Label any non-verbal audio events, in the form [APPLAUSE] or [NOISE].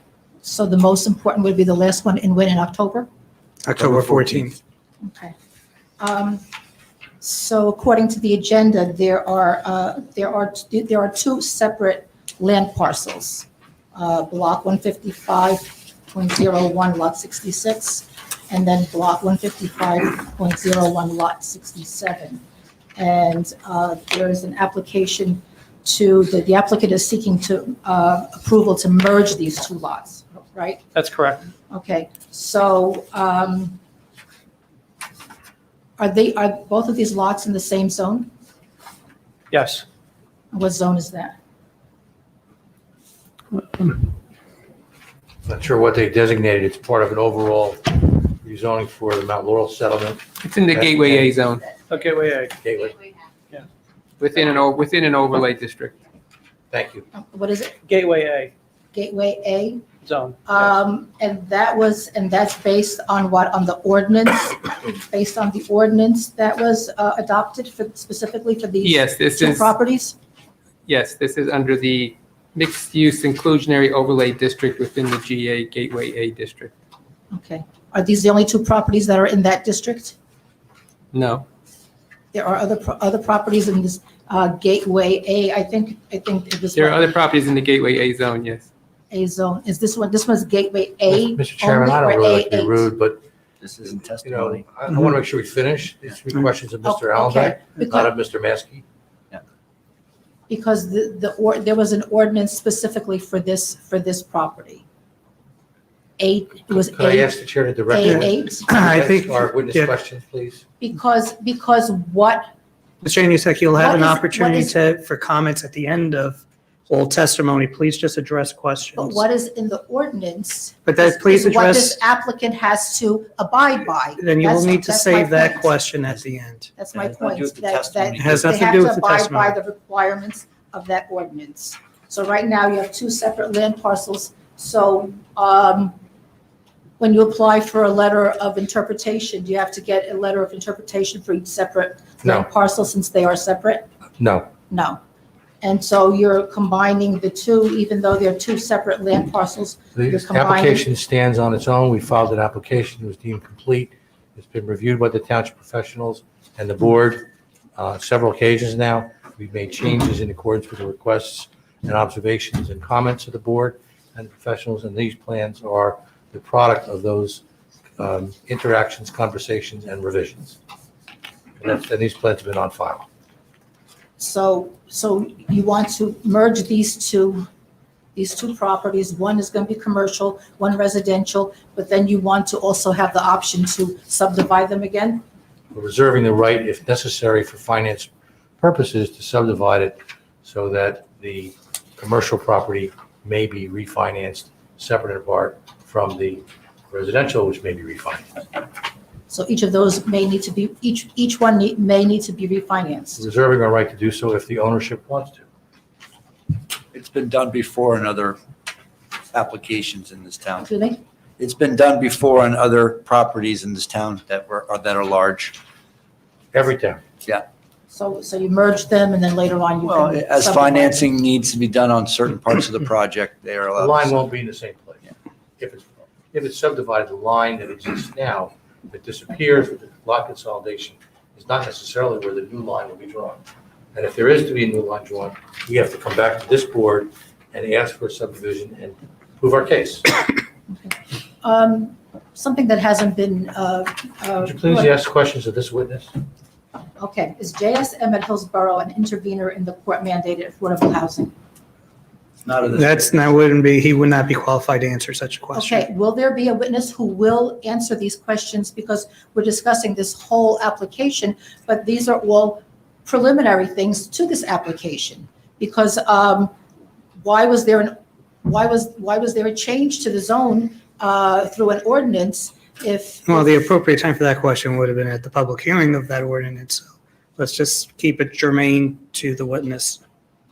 So the most important would be the last one in when in October? October 14th. Okay. Um, So according to the agenda, there are, uh, there are, there are two separate land parcels. uh, Block 155.01 Lot 66, and then Block 155.01 Lot 67. And uh, there is an application to, the the applicant is seeking to, uh, approval to merge these two lots, right? That's correct. Okay, so um, are they, are both of these lots in the same zone? Yes. What zone is that? Not sure what they designated, it's part of an overall rezoning for the Mount Laurel settlement It's in the Gateway A zone, Okay, wait, wait. gateway. within an, o- within an overlay district. Thank you. Uh, What is it, Gateway Gateway A? A zone. Um, And that was, and that's based on what, on the [COUGHS] ordinance? Based on the ordinance that was uh, adopted for, specifically for these Yes, this two is, properties? yes, this is under the mixed-use inclusionary overlay district within the GA Gateway A district. Okay, are these the only two properties that are in that district? No, There are other, pro- other properties in this uh, Gateway A, I think, I think it was. there are other properties in the Gateway A zone, yes. A zone, is this one, this one's gateway A? Mr. Chairman, I only, don't or really like to be A8? rude, but, This isn't you know, testimony. I want to make sure we finish. These Mm-hmm. three questions of Oh, Mr. Allenby, okay. not Because, of Mr. Maskey. because the, the, or, there was an ordinance specifically for this, for this property. Eight, it was Could I eight, ask the chair to direct? A the- eight, I think, Our witness yeah. questions, please. because, because what, Mr. Anusek, you'll have What an is- what opportunity is- to, for comments at the end of whole testimony. Please just address but questions. what is in the ordinance? But that, please is What this address, applicant has to abide by. then you will That's- need to that's my save that point. question at the end. That's my It has nothing point, to do with the that, that. testimony. It has they nothing to have do with the Abide by testimony. the requirements of that ordinance. So right now, you have two separate land parcels. So, um, when you apply for a letter of interpretation, do you have to get a letter of interpretation for each separate No. land parcel since they are separate? No, No. And so you're combining the two, even though they're two separate land parcels. You're the combining- application stands on its own. We filed an application, it was deemed complete. It's been reviewed by the township professionals and the board uh, several occasions now. We've made changes in accordance with the requests and observations and comments of the board and professionals, and these plans are the product of those um, interactions, conversations, and revisions. And that's- and these plans have been on file. So, so you want to merge these two, these two properties, one is going to be commercial, one residential, but then you want to also have the option to subdivide them again? We're reserving the right, if necessary for finance purposes, to subdivide it so that the commercial property may be refinanced separate and apart from the residential, which may be refinanced. So each of those may need to be, each, each one need- may need to be We're refinanced. Reserving our right to do so if the ownership wants to. It's been done before in other applications in this town. Do they? It's been done before on other properties in this town that were, or that are large. Every town. So, so you merge them and then later on you Well, can. as subdivide. financing needs to be done on certain parts of the project, they are The allowed. line won't be in the same place. If it's, if it's subdivided, the line that exists now, that disappears with the lot consolidation, is not necessarily where the new line will be drawn. And if there is to be a new line drawn, we have to come back to this board and ask for a subdivision and prove our case. Um, Something that hasn't been, uh, uh. Would you please ask questions of this witness? Okay, is JSM at Hillsborough an intervener in the court mandated affordable housing? Not of this- That's, that wouldn't be, he would not be qualified to answer such a question. Okay, will there be a witness who will answer these questions? Because we're discussing this whole application, but these are all preliminary things to this application. Because um, why was there an, why was, why was there a change to the zone uh, through an ordinance if? Well, the appropriate time for that question would have been at the public hearing of that ordinance. So Let's just keep it germane to the witness